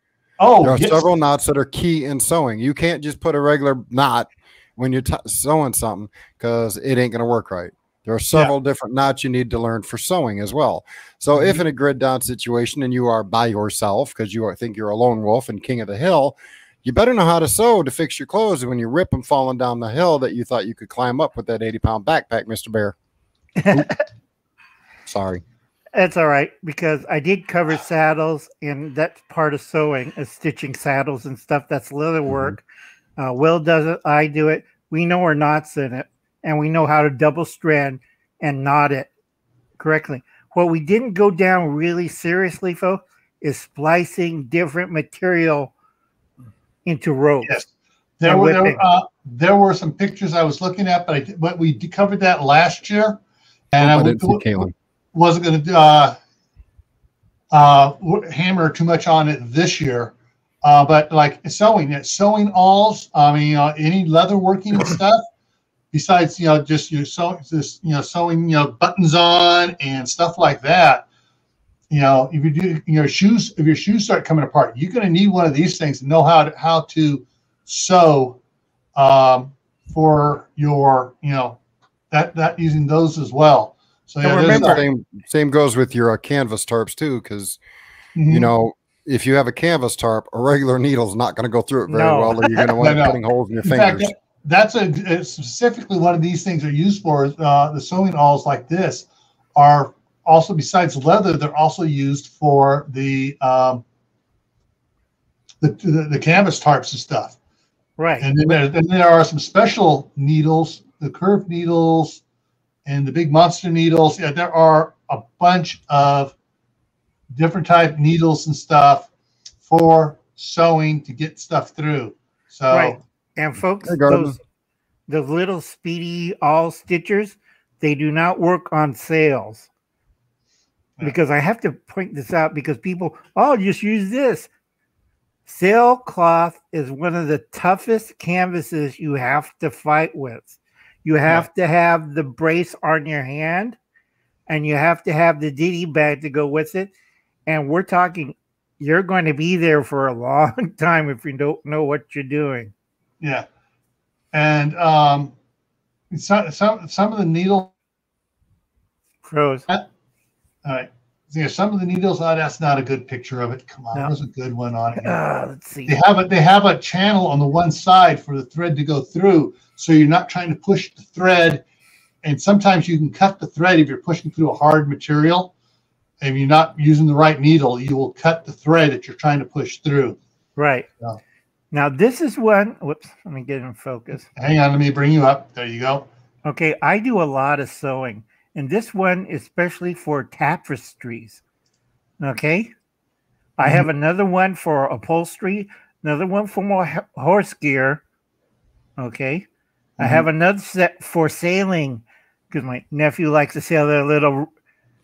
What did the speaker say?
Oh, There are yes. several knots that are key in sewing. You can't just put a regular knot when you're t- sewing something because it ain't going to work right. There are several different knots you need to learn for sewing as well. So, Mm-hmm. if in a grid down situation and you are by yourself because you are, think you're a lone wolf and king of the hill, you better know how to sew to fix your clothes when you rip them falling down the hill that you thought you could climb up with that 80 pound backpack, Mr. Bear. Sorry. That's all right because I did cover saddles, and that's part of sewing, is stitching saddles and stuff. That's leather work. Uh, Will does it. I do it. We know our knots in it, and we know how to double strand and knot it correctly. What we didn't go down really seriously, folks, is splicing different material into ropes. Yes. There were there, were, uh, there were some pictures I was looking at, but I but we d- covered that last year, and I I didn't see Caitlin. wasn't going to uh, uh, hammer too much on it this year. Uh, but like sewing, it sewing awls. I mean, uh, any leather working and stuff. Besides, you know, just your sew, just you know, sewing, you know, buttons on and stuff like that. You know, if you do your shoes, if your shoes start coming apart, you're going to need one of these things to know how to how to sew um, for your, you know, that that using those as well. So yeah, remember- Same, same goes with your uh, canvas tarps too, because Mhm. you know, if you have a canvas tarp, a regular needle's not going to go through it very No. well, or you're going to wind up no. putting holes in your In fingers. that- that's a it's specifically one of these things are used for. Uh, the sewing awls like this are also besides leather, they're also used for the um, the, the the canvas tarps and stuff. Right. And then there, then there are some special needles, the curved needles, and the big monster needles. Yeah, there are a bunch of different type needles and stuff for sewing to get stuff through. So Right. And folks, Hey, those those little speedy awl stitchers, they do not work on sails. Yeah. Because I have to point this out because people, oh, just use this. Sailcloth is one of the toughest canvases you have to fight with. You have to have the brace on your hand and you have to have the ditty bag to go with it. And we're talking, you're going to be there for a long time if you don't know what you're doing. Yeah. And um, some, some, some of the needle, Crows. all right. Yeah, some of the needles, oh, that's not a good picture of it. Come on, No. there's a good one on it. Uh, let's see. They have a they have a channel on the one side for the thread to go through, so you're not trying to push the thread. And sometimes you can cut the thread if you're pushing through a hard material. If you're not using the right needle, you will cut the thread that you're trying to push through. Right. Yeah. Now, this is one. Whoops. Let me get in focus. Hang on, let me bring you up. There you go. Okay. I do a lot of sewing, and this one, especially for tapestries. Okay. I mm-hmm. have another one for upholstery, another one for more horse gear. Okay. I mm-hmm. have another set for sailing because my nephew likes to sail their little,